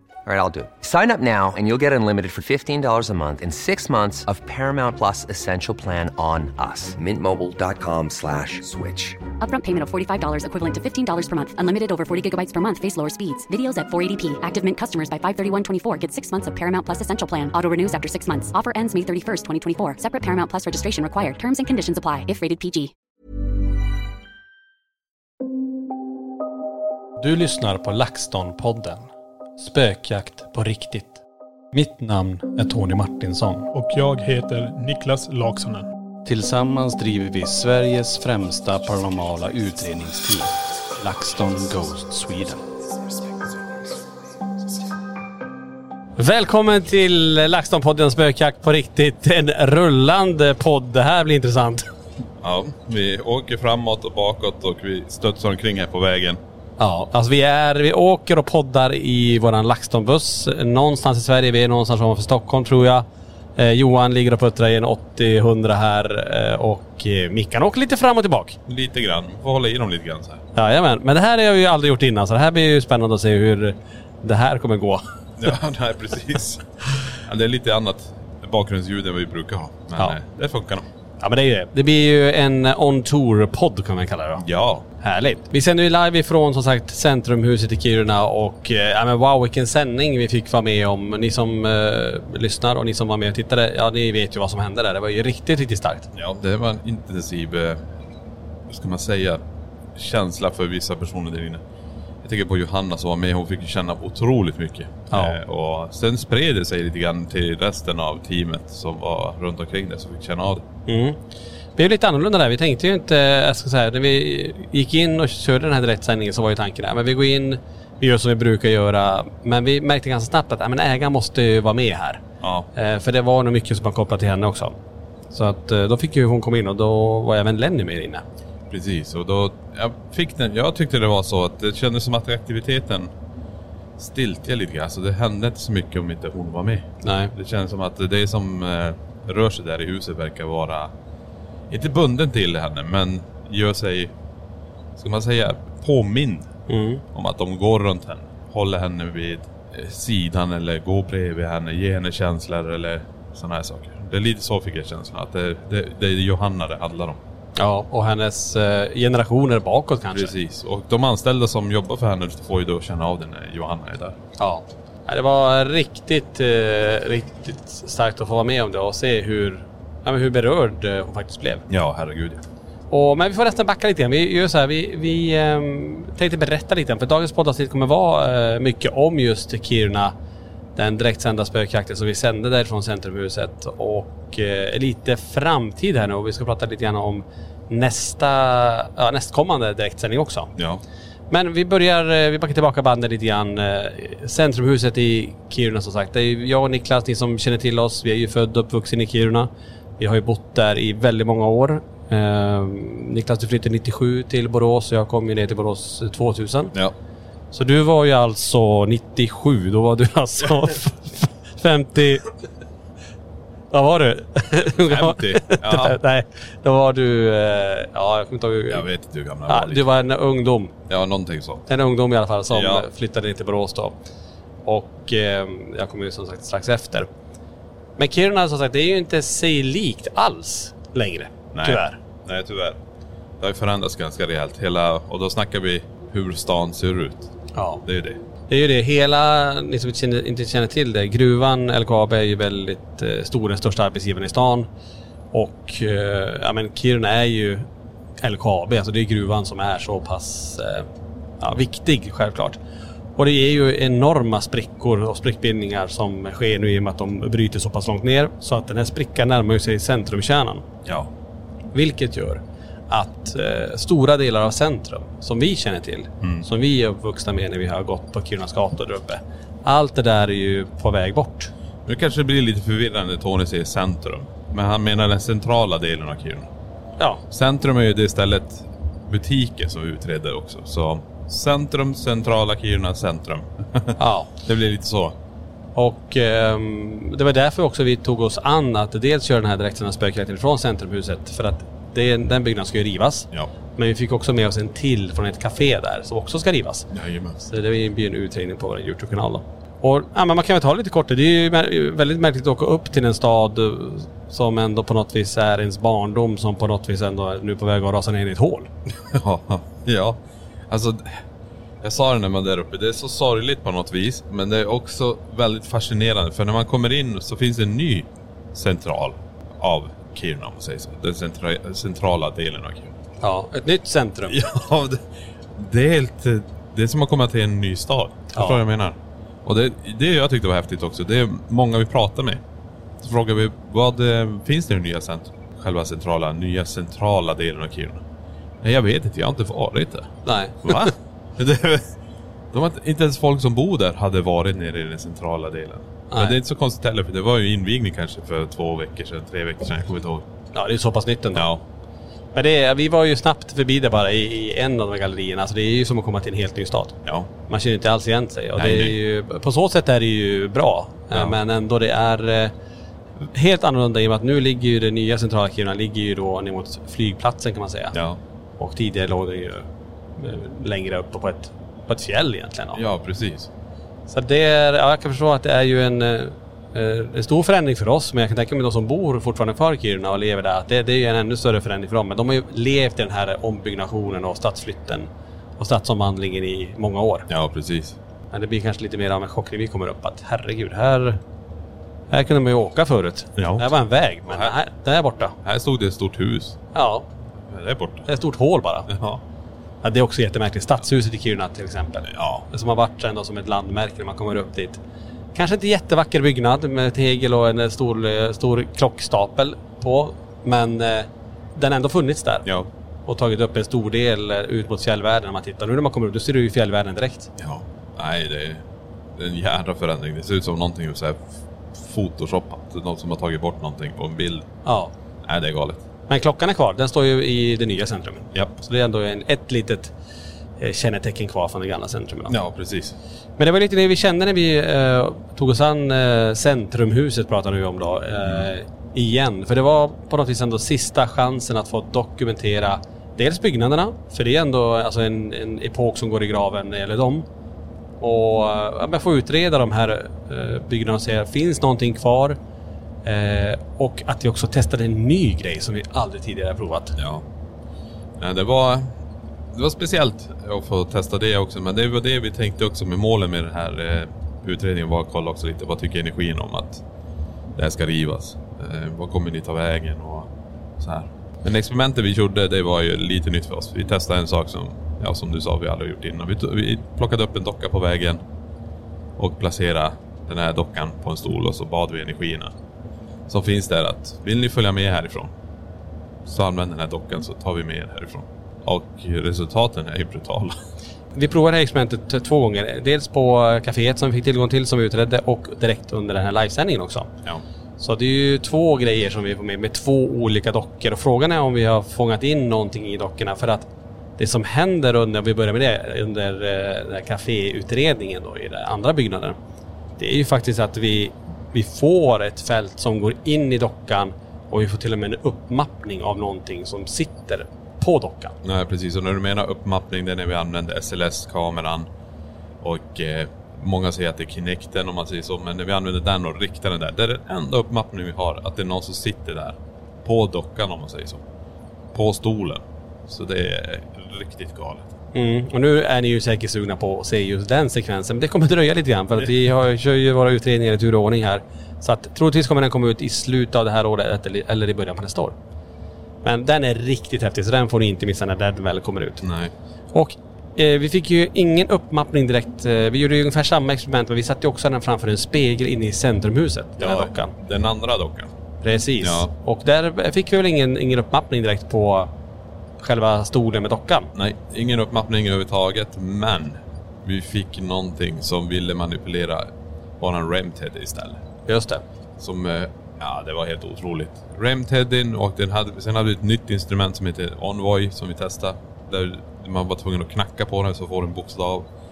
All right, I'll do it. Sign up now and you'll get unlimited for $15 a month in six months of Paramount Plus Essential Plan on us. Mintmobile.com slash switch. Upfront payment of $45 equivalent to $15 per month. Unlimited over 40 gigabytes per month. Face lower speeds. Videos at 480p. Active Mint customers by 531.24 get six months of Paramount Plus Essential Plan. Auto renews after six months. Offer ends May 31st, 2024. Separate Paramount Plus registration required. Terms and conditions apply if rated PG. Du lyssnar på LaxTon-podden. Spökjakt på riktigt. Mitt namn är Tony Martinsson. Och jag heter Niklas Laksonen. Tillsammans driver vi Sveriges främsta paranormala utredningsteam. LaxTon Ghost Sweden. Välkommen till LaxTon-podden Spökjakt på riktigt. En rullande podd. Det här blir intressant. Ja, vi åker framåt och bakåt och vi studsar omkring här på vägen. Ja, alltså vi, är, vi åker och poddar i våran LaxTon-buss. Någonstans i Sverige. Vi är någonstans ovanför Stockholm tror jag. Eh, Johan ligger och puttrar i en 80-100 här eh, och eh, Mickan åker lite fram och tillbaka. Lite grann. Vi får hålla i dem lite grann så här. Jajamän, men det här har jag ju aldrig gjort innan så det här blir ju spännande att se hur det här kommer gå. Ja, nej, precis. Ja, det är lite annat bakgrundsljud än vad vi brukar ha. Men Ja. eh, det funkar nog. Ja men det är ju det. Det blir ju en on tour-podd kan man kalla det då. Ja. Härligt. Vi sänder ju live ifrån som sagt Centrumhuset i Kiruna och eh, ja, men wow vilken sändning vi fick vara med om. Ni som eh, lyssnar och ni som var med och tittade, ja ni vet ju vad som hände där. Det var ju riktigt, riktigt starkt. ja, det var en intensiv, eh, vad ska man säga, känsla för vissa personer där inne. Jag tänker på Johanna som var med. Hon fick ju känna otroligt mycket. Ja. Eh, och sen spred det sig lite grann till resten av teamet som var runt omkring det som fick känna av det. Det är ju lite annorlunda där. Vi tänkte ju inte, jag ska säga, när vi gick in och körde den här direktsändningen så var ju tanken att vi går in, vi gör som vi brukar göra. Men vi märkte ganska snabbt att ja, men ägaren måste ju vara med här. Ja. Eh, för det var nog mycket som var kopplat till henne också. Så att eh, då fick ju hon komma in och då var även Lenny med inne. Precis, och då jag fick den. Jag tyckte det var så att det kändes som att aktiviteten stiltjade lite grann. Alltså det hände inte så mycket om inte hon var med. Nej. Det kändes som att det som eh, rör sig där i huset verkar vara, inte bunden till henne, men gör sig, ska man säga, påmind Mm. om att de går runt henne. Håller henne vid eh, sidan eller går bredvid henne, ger henne känslor eller sådana här saker. Det är lite så fick jag känslan, att det, det, det är Johanna det handlar om. Ja, och hennes eh, generationer bakåt kanske. Precis, och de anställda som jobbar för henne får ju då känna av det när Johanna är där. Ja. Ja, Det var riktigt, eh, riktigt starkt att få vara med om det och se hur, ja, men hur berörd eh, hon faktiskt blev. Ja, herregud ja. Och, men vi får nästan backa lite grann. Vi, gör så här, vi, vi ehm, tänkte berätta lite grann, för dagens poddavsnitt kommer vara eh, mycket om just Kiruna. Den direktsända spökjakten som vi sände därifrån Centrumhuset. Och eh, lite framtid här nu och vi ska prata lite grann om nästa, ja, nästkommande direktsändning också. Ja, Men vi börjar, eh, vi backar tillbaka bandet lite grann. Eh, Centrumhuset i Kiruna som sagt. Det är ju jag och Niklas, ni som känner till oss, vi är ju född och uppvuxen i Kiruna. Vi har ju bott där i väldigt många år. Eh, Niklas du flyttade 97 till Borås och jag kom ju ner till Borås 2000. ja. Så du var ju alltså 97, då var du alltså 50... Vad var du? 50. Ja. Nej, då var du... eh, Ja, jag kommer inte ihåg. Jag vet inte hur gammal jag Ja, var. du Liksom. var en ungdom. Ja, någonting sånt. En ungdom i alla fall som Ja. flyttade in till Borås då. Och eh, jag kom ju som sagt strax efter. Men Kiruna som sagt, det är ju inte sig likt alls längre. Nej. Tyvärr. Nej, tyvärr. Det har ju förändrats ganska rejält. Hela, och då snackar vi hur stan ser ut. Ja. Det är ju det. Det är ju det, hela, ni som inte känner, inte känner till det, gruvan LKAB är ju väldigt eh, stor, den största arbetsgivaren i stan. Och eh, ja, men Kiruna är ju LKAB, alltså det är gruvan som är så pass eh, ja, viktig självklart. Och det är ju enorma sprickor och sprickbildningar som sker nu i och med att de bryter så pass långt ner. Så att den här sprickan närmar ju sig centrumkärnan. Ja. Vilket gör att eh, stora delar av centrum som vi känner till, som vi är uppvuxna med när vi har gått på Kirunas gator där uppe. Allt det där är ju på väg bort. Nu kanske det blir lite förvirrande Tony säger centrum. Men han menar den centrala delen av Kiruna. Ja, Centrum är ju det stället butiker som vi utreder också. Så centrum, centrala Kiruna, centrum. ja. det blir lite så. Och ehm, det var därför också vi tog oss an att dels göra den här direktsända spökjakten från Centrumhuset för att det, den byggnaden ska ju rivas. Ja. Men vi fick också med oss en till från ett café där som också ska rivas. Jajamän. Så det blir en utredning på vår Youtube-kanal då. Och, ja, men man kan väl ta det lite kort. Det är ju mär- väldigt märkligt att åka upp till en stad eh, som ändå på något vis är ens barndom som på något vis ändå är nu på väg att rasa ner i ett hål. Ja, ja. Alltså, jag sa det när man där uppe, det är så sorgligt på något vis, men det är också väldigt fascinerande. För när man kommer in så finns det en ny central av Kiruna, om man säger så. Den centra- centrala delen av Kiruna. Ja, ett nytt centrum. Ja, det, det är helt... eh, Det är som att komma till en ny stad. Förstår Ja. du vad jag menar? Och det, det jag tyckte var häftigt också, det är många vi pratar med. Så frågar vi, vad eh, finns det i nya centrum? Själva centrala, nya centrala delen av Kiruna. Nej, jag vet inte, jag har inte varit där. Nej. Va? Det- De har inte- inte ens folk som bor där hade varit nere i den centrala delen. Nej. Men det är inte så konstigt heller, för det var ju invigning kanske för två veckor sedan, tre veckor sedan, jag kommer inte ihåg. Ja, det är så pass nytt ändå. Ja. Men det, är- vi var ju snabbt förbi det bara i, i en av de här gallerierna. Alltså det är ju som att komma till en helt ny stad. Ja. Man känner inte alls igen sig. Och Nej, det är nej. ju, på så sätt är det ju bra. Eh, Ja. Men ändå det är eh, helt annorlunda i och med att nu ligger ju det nya centrala Kiruna ligger ju då ner mot flygplatsen kan man säga. Ja. Och tidigare låg det ju eh, längre uppe på ett, på ett fjäll egentligen. ja. Ja, precis. Så det är, ja, jag kan förstå att det är ju en, eh, eh, en stor förändring för oss. Men jag kan tänka mig de som bor fortfarande kvar i Kiruna och lever där. Att det, det är ju en ännu större förändring för dem. Men de har ju levt i den här ombyggnationen och stadsflytten och stadsomvandlingen i många år. Ja, precis. Men det blir kanske lite mer av en chock när vi kommer upp. Att herregud, här, här kunde man ju åka förut. Ja. Det här var en väg, men Här- här, där borta. Här stod det ett stort hus. Ja, Ja, Där borta. det är ett stort hål bara. Ja. Ja, det är också jättemärkligt. Stadshuset i Kiruna till exempel. Ja. Som har varit ändå som ett landmärke när man kommer upp dit. Kanske inte jättevacker byggnad med tegel och en eh, stor, eh, stor klockstapel på. Men eh, den har ändå funnits där. Ja. Och tagit upp en stor del eh, ut mot fjällvärlden. Om man tittar nu när man kommer upp, då ser du ju fjällvärlden direkt. Ja. Nej, det är, det är en jädra förändring. Det ser ut som någonting ur så här photoshopat. Någon som har tagit bort någonting på en bild. Ja. Nej, det är galet. Men klockan är kvar. Den står ju i det nya centrumet. Japp. Så det är ändå en, ett litet eh, kännetecken kvar från det gamla centrumet. Ja, precis. Men det var lite det vi kände när vi eh, tog oss an eh, Centrumhuset pratar vi om då. Eh, igen. För det var på något vis ändå sista chansen att få dokumentera dels byggnaderna, för det är ändå alltså en, en epok som går i graven när det gäller dem. Och eh, ja, men få utreda de här eh, byggnaderna och se, finns någonting kvar? Eh, och att vi också testade en ny grej som vi aldrig tidigare har provat. Ja. Nej, det var... Det var speciellt att få testa det också, men det var det vi tänkte också med målen med den här eh, utredningen var att kolla också lite vad tycker energin om att det här ska rivas. Eh, vad kommer ni ta vägen och så här. Men experimentet vi gjorde, det var ju lite nytt för oss. Vi testade en sak som, ja som du sa, vi aldrig gjort innan. Vi, to- vi plockade upp en docka på vägen och placerade den här dockan på en stol och så bad vi energierna som finns där att vill ni följa med härifrån så använd den här dockan så tar vi med er härifrån. Och resultaten är ju brutala. Vi provade det här experimentet två gånger. Dels på eh, kaféet som vi fick tillgång till som vi utredde och direkt under den här livesändningen också. Ja. Så det är ju två grejer som vi får med, med två olika dockor. Och frågan är om vi har fångat in någonting i dockorna. För att det som händer under, om vi börjar med det, under eh, den här kaféutredningen då i den andra byggnaden. Det är ju faktiskt att vi vi får ett fält som går in i dockan och vi får till och med en uppmappning av någonting som sitter på dockan. Nej, precis. Och när du menar uppmappning, det är när vi använder SLS-kameran. Och eh, många säger att det är Kinecten om man säger så, men när vi använder den och riktar den där. Det är den enda uppmappning vi har, att det är någon som sitter där. På dockan om man säger så. På stolen. Så det är riktigt galet. Mm. Och nu är ni ju säkert sugna på att se just den sekvensen. Men det kommer dröja lite grann för att vi har, kör ju våra utredningar i tur och ordning här. Så att troligtvis kommer den komma ut i slutet av det här året eller- eller i början på nästa år. Men den är riktigt häftig så den får ni inte missa när den väl kommer ut. Nej. Och eh, vi fick ju ingen uppmappning direkt. Eh, vi gjorde ju ungefär samma experiment men vi satte ju också den framför en spegel inne i centrumhuset. Den här dockan. Den andra dockan. Precis. Ja. Och där fick vi väl ingen, ingen uppmappning direkt på själva stolen med dockan. Nej, ingen uppmappning överhuvudtaget, men vi fick någonting som ville manipulera våran REM-Teddy istället. Just det. Som, eh, ja det var helt otroligt. REM-Teddyn och den hade, sen hade vi ett nytt instrument som heter Envoy som vi testade. Där man var tvungen att knacka på den så får du en bokstav.